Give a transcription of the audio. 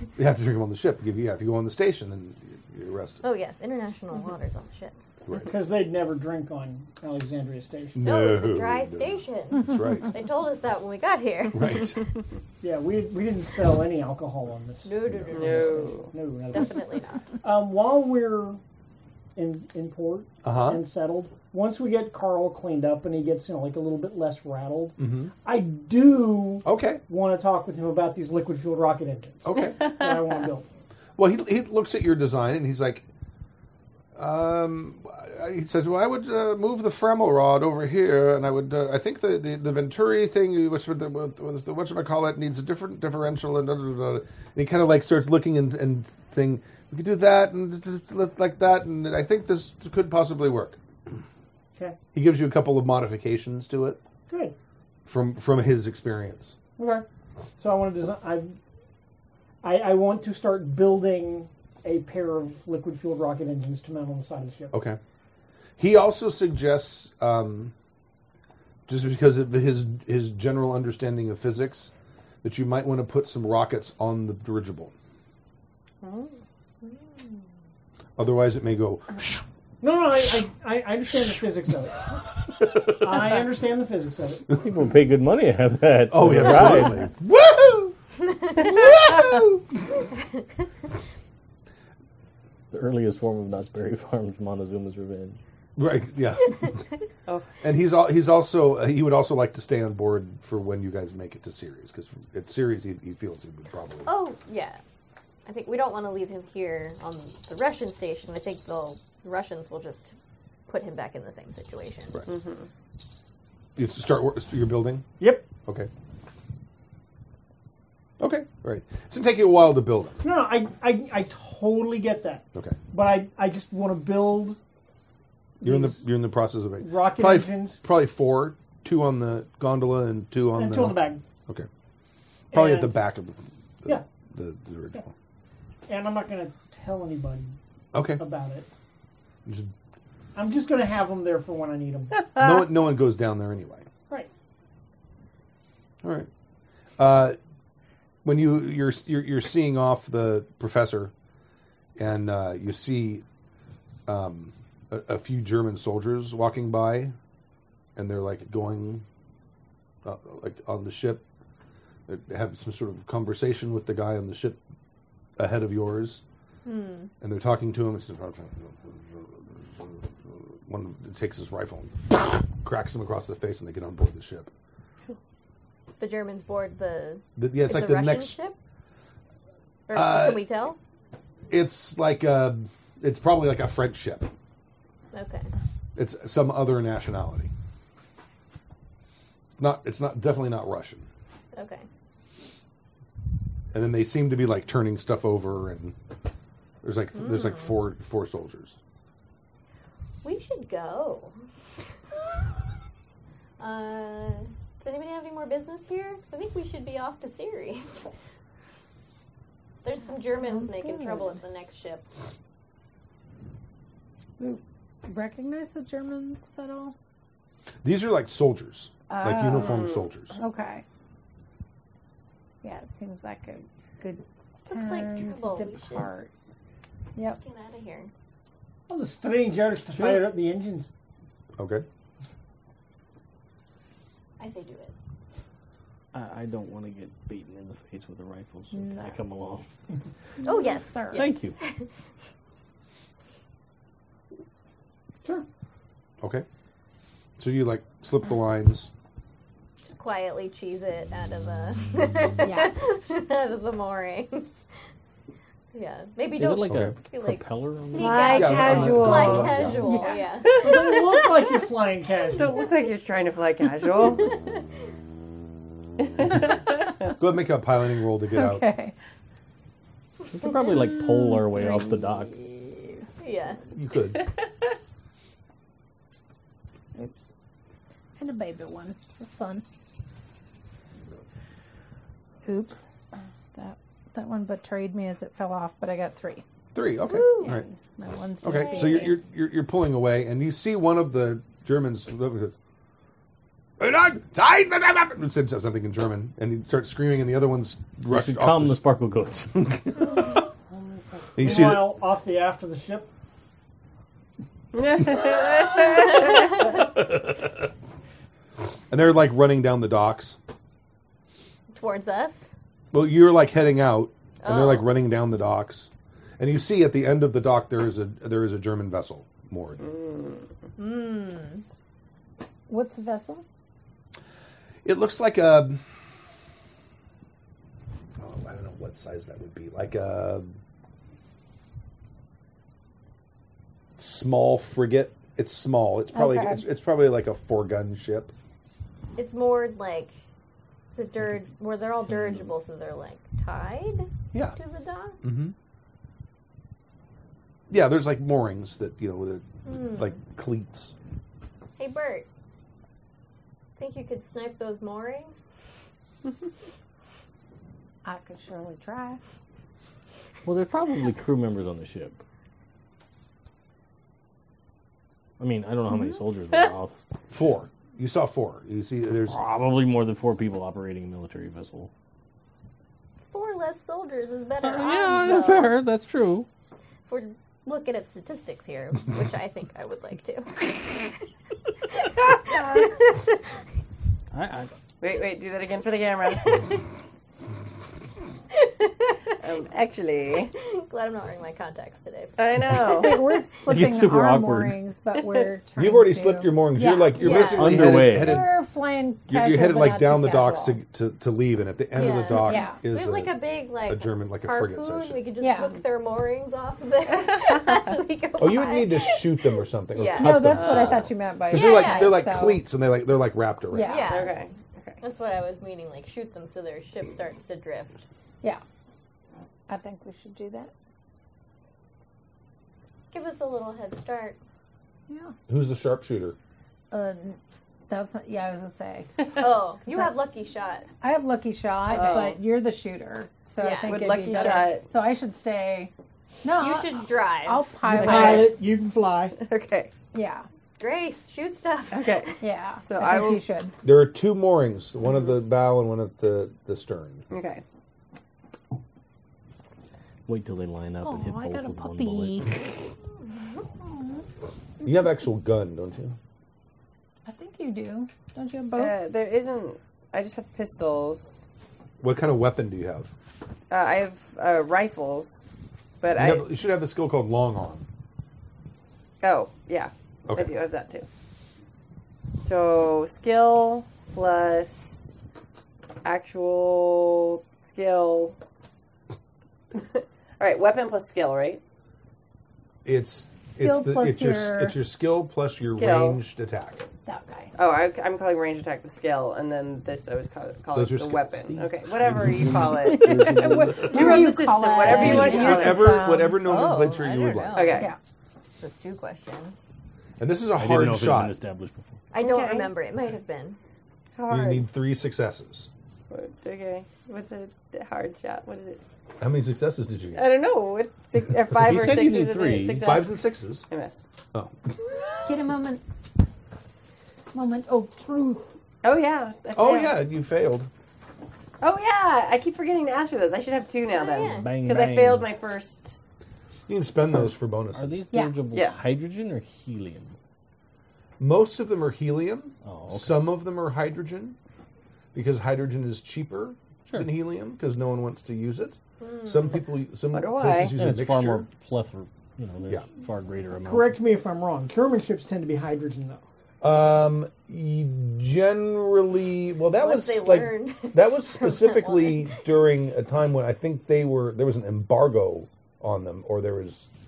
you have to drink him on the ship. Give you yeah, if you go on the station, then you're arrested. Oh yes, international waters on the ship. Right. Because they'd never drink on Alexandria Station. No, it's a dry station. That's right. They told us that when we got here. Right. Yeah, we, we didn't sell any alcohol on this. No, no, no, No. No, not at all. Definitely not. Um, while we're in in port Uh-huh. and settled, once we get Carl cleaned up and he gets you know like a little bit less rattled, Mhm. I do Okay. want to talk with him about these liquid fueled rocket engines Okay. that I want to build. Well, he, he looks at your design and he's like, um, I- he says, "Well, I would uh, move the Fremel rod over here, and I would. Uh, I think the, the, the Venturi thing, which with the what should I call it, needs a different differential." And, da, da, da, da. and he kind of like starts looking and, and saying, "We could do that and d- d- d- like that, and I think this could possibly work." Okay. He gives you a couple of modifications to it. Good. from from his experience. Okay. So I want to design. I've, I I want to start building a pair of liquid fueled rocket engines to mount on the side of the ship. Okay. He also suggests, um, just because of his his general understanding of physics, that you might want to put some rockets on the dirigible. Otherwise, it may go. No, no, I, I, I understand the physics of it. I understand the physics of it. People pay good money to have that. Oh, yeah, Right. absolutely. Woo! The earliest form of Knott's Berry Farm's Montezuma's Revenge. Right. Yeah. And he's al- he's also uh, he would also like to stay on board for when you guys make it to Ceres because at Ceres he, he feels he would probably Oh, yeah. I think we don't want to leave him here on the Russian station. I think they'll, the Russians will just put him back in the same situation. Right. Mm-hmm. you start work, your building. Yep. Okay. Okay. Right. It's gonna take you a while to build it. No, no, I, I, I totally get that. Okay. But I, I just want to build. You're in the you're in the process of it. rocket probably, engines. Probably four, two on the gondola and two on And the two on the back. Okay. Probably at the And- back of the the, Yeah. the, the original. And I'm not going to tell anybody Okay. about it. Just- I'm just going to have them there for when I need them. no one no one goes down there anyway. Right. All right. Uh, when you you're, you're you're seeing off the professor, and uh, you see um, a, a few German soldiers walking by, and they're like going uh, like on the ship, they have some sort of conversation with the guy on the ship ahead of yours, Hmm. and they're talking to him. And says, one of them takes his rifle, and cracks him across the face, and they get on board the ship. The Germans board the. The- yeah, it's like a the Russian next- ship? Or Uh, can we tell? It's like a, it's probably like a French ship. Okay. It's some other nationality. Not, it's not definitely not Russian. Okay. And then they seem to be like turning stuff over, and there's like there's like Mm. four four soldiers. We should go. Uh, does anybody have any more business here? 'Cause I think we should be off to Ceres. There's some Germans Sounds making good. trouble at the next ship. Recognize the Germans at all? These are like soldiers, like uniformed Oh. soldiers. Okay. Yeah, it seems like a good Looks like time trouble. to We should- depart. Yep. Get out of here. All the strange urge to fire up the engines. Okay. I say do it. I, I don't want to get beaten in the face with a rifle, so can I Mm. No. come along? Oh yes, Mm-hmm. sir. Thank you. Sure. Okay. So you like slip the lines. Just quietly cheese it out of the out of the moorings. Yeah, maybe Is don't it like be a like propeller? on the- sneak out. Yeah, casual. Fly Yeah. casual. Yeah. Yeah. Don't look like you're flying casual. Don't look like you're trying to fly casual. Go ahead, and make a piloting roll to get out. Okay. We could probably like pole our way off the dock. Yeah. You could. Oops. And a baby one for fun. Oops. Uh, That that one betrayed me as it fell off, but I got three. Three. Okay. All right. My one's still Okay, so you're, you're you're you're pulling away, and you see one of the Germans. and said something in German, and he starts screaming, and the other one's We rushed. should off calm the the- sparkle goats. You see that- Meanwhile, off the aft of the ship. and they're like running down the docks. Towards us. Well, you're like heading out, and they're Oh. like running down the docks, and you see at the end of the dock there is a there is a German vessel moored. Mm. What's the vessel? It looks like a. Oh, I don't know what size that would be. Like a small frigate. It's small. It's probably Okay. it's, it's probably like a four gun ship. It's more like it's a dirge. Where they're all dirigible, so they're like tied Yeah. to the dock. Mm-hmm. Yeah, there's like moorings that you know, that, Hmm. like cleats. Hey, Bert. Think you could snipe those moorings? I could surely try. Well, there's probably crew members on the ship. I mean, I don't know how many soldiers were off. Four. You saw four. You see, there's probably more than four people operating a military vessel. Four less soldiers is better. Uh, yeah, odds, that's though, fair. That's true. If we're looking at statistics here, which I think I would like to. Wait, wait, do that again for the camera. um, actually, Glad I'm not wearing my contacts today. I know. Wait, we're slipping gets super our awkward. moorings, but we're trying You've already to- slipped your moorings. Yeah, You're like you're yeah. basically Underway. headed. headed We're flying you're, casual, you're headed but like not down too the docks casual. to, to, to leave, and at the end of the dock yeah. we is have a- like a big like a German like a frigate harpoon. says. We could just hook their moorings off of there. Oh, you would need to shoot them or something. Or Yeah. cut No, them that's what I somehow. thought you meant by Because they're like Yeah, they're like so- cleats and they like they're like wrapped around. yeah. Okay. That's what I was meaning. Like shoot them so their ship starts to drift. Yeah. I think we should do that. Give us a little head start. Yeah. Who's the sharpshooter? Uh, that's not, yeah. I was gonna say. Oh, you have lucky shot. I have lucky shot, Oh. but you're the shooter, so I Yeah. think Would it'd lucky be better. shot- So I should stay. No, You I- should drive. Uh, I'll pilot. Pilot, Uh, you can fly. Okay. Yeah. Grace, shoot stuff. Okay. Yeah. So I I, think will- you should. There are two moorings, one at the Mm-hmm. bow and one at the, the stern. Okay. Wait till they line up and hit Oh, I both got a with one puppy. bullet. You Mm-hmm. have actual gun, don't you? I think you do. Don't you have both? Uh, there isn't. I just have pistols. What kind of weapon do you have? Uh, I have uh, rifles, but you, I. have- you should have a skill called long arm. Oh, yeah. Okay. I do have that too. So, skill plus actual skill. All right, weapon plus skill, right? It's it's Skill the, plus it's your, your- it's your skill plus your Skill. ranged attack. That guy. Oh, I, I'm calling range attack the skill, and then this I was call, calling Those are the skills. weapon. Okay, whatever you call it. you Whatever wrote you the system, call it. whatever you want to call it. Whatever whatever Oh, Oh, nomenclature you would like. Okay. Yeah. It's a stew question. And this is a I didn't know hard if it had shot. been established before. I don't Okay. remember. It might have been. You Hard. need three successes. Okay, what's a hard shot? What is it? How many successes did you I get? don't know. What six, uh, five You or said six you is need a three. success. Fives and sixes. I miss. Oh. Get a moment. Moment of truth. Oh yeah. I Oh failed. yeah, you failed. Oh yeah. I keep forgetting to ask for those. I should have two now then. Bang, Because I bang. failed my first. You can spend those for bonuses. Are these Yeah. dirigibles Yes. hydrogen or helium? Most of them are helium. Oh, okay. Some of them are hydrogen, because hydrogen is cheaper Sure. than helium because no one wants to use it. Some people, some Wonder places why. use And a it's mixture. far more plethora. You know, there's Yeah. far greater amount. Correct me if I'm wrong. German ships tend to be hydrogen, though. Um, y- generally, well, that Unless was they like learn that was specifically during a time when I think they were there was an embargo on them, or there was